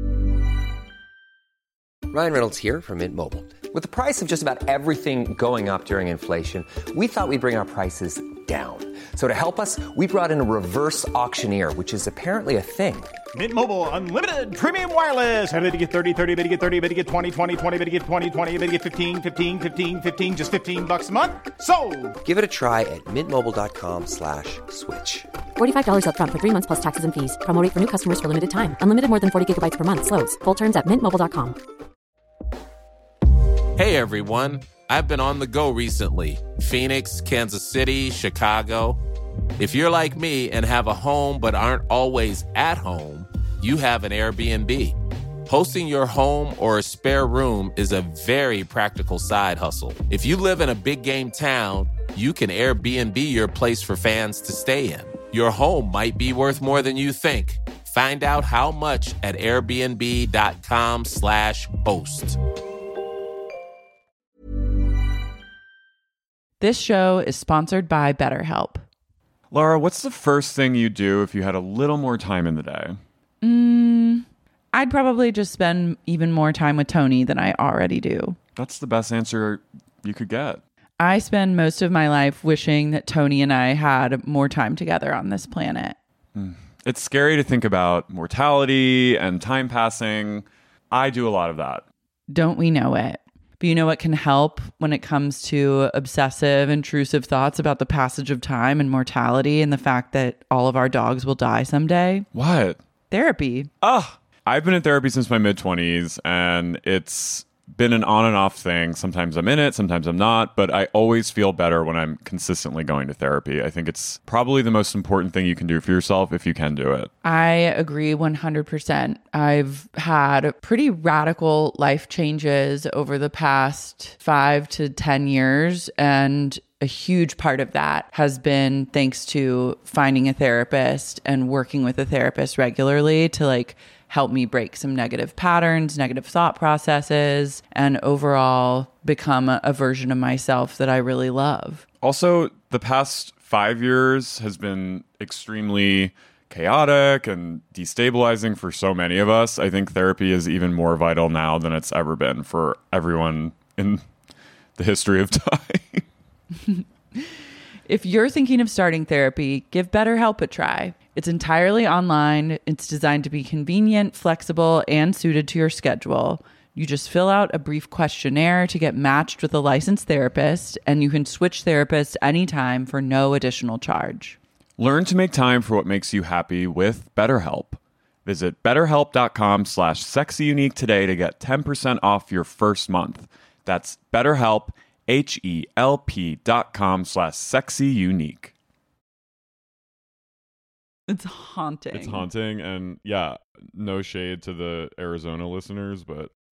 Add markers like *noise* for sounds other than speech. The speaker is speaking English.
Ryan Reynolds here from Mint Mobile. With the price of just about everything going up during inflation, we thought we'd bring our prices down. So to help us, we brought in a reverse auctioneer, which is apparently a thing. Mint Mobile unlimited premium wireless. Ready to get 30, 30, bit to get 30, bit to get 20, 20, 20, bit to get 20, 20, bit to get 15, 15, 15, 15 just 15 bucks a month. So, Give it a try at mintmobile.com slash switch. $45 upfront for three months plus taxes and fees. Promo rate for new customers for limited time. Unlimited more than 40 gigabytes per month. Slows. Full terms at mintmobile.com. Hey everyone, I've been on the go recently Phoenix, Kansas City, Chicago. If you're like me and have a home but aren't always at home, you have an Airbnb. Hosting your home or a spare room is a very practical side hustle. If you live in a big game town, you can Airbnb your place for fans to stay in. Your home might be worth more than you think. Find out how much at airbnb.com slash host. This show is sponsored by BetterHelp. Laura, what's the first thing you do if you had a little more time in the day? Mm, I'd probably just spend even more time with Tony than I already do. That's the best answer you could get. I spend most of my life wishing that Tony and I had more time together on this planet. It's scary to think about mortality and time passing. I do a lot of that. Don't we know it? But you know what can help when it comes to obsessive, intrusive thoughts about the passage of time and mortality and the fact that all of our dogs will die someday? What? Therapy. Ah, I've been in therapy since my mid 20s, and it's been an on and off thing. Sometimes I'm in it, sometimes I'm not, but I always feel better when I'm consistently going to therapy. I think it's probably the most important thing you can do for yourself if you can do it. I agree 100%. I've had pretty radical life changes over the past five to 10 years. And a huge part of that has been thanks to finding a therapist and working with a therapist regularly to like help me break some negative patterns, negative thought processes, and overall become a, a version of myself that I really love. Also, the past five years has been extremely chaotic and destabilizing for so many of us. I think therapy is even more vital now than it's ever been for everyone in the history of *laughs* time. If you're thinking of starting therapy, give BetterHelp a try. It's entirely online, it's designed to be convenient, flexible, and suited to your schedule. You just fill out a brief questionnaire to get matched with a licensed therapist, and you can switch therapists anytime for no additional charge. Learn to make time for what makes you happy with BetterHelp. Visit betterhelp.com slash sexyunique today to get 10% off your first month. That's betterhelp, H-E-L-P dot com slash sexyunique. It's haunting. It's haunting, and yeah, no shade to the Arizona listeners, but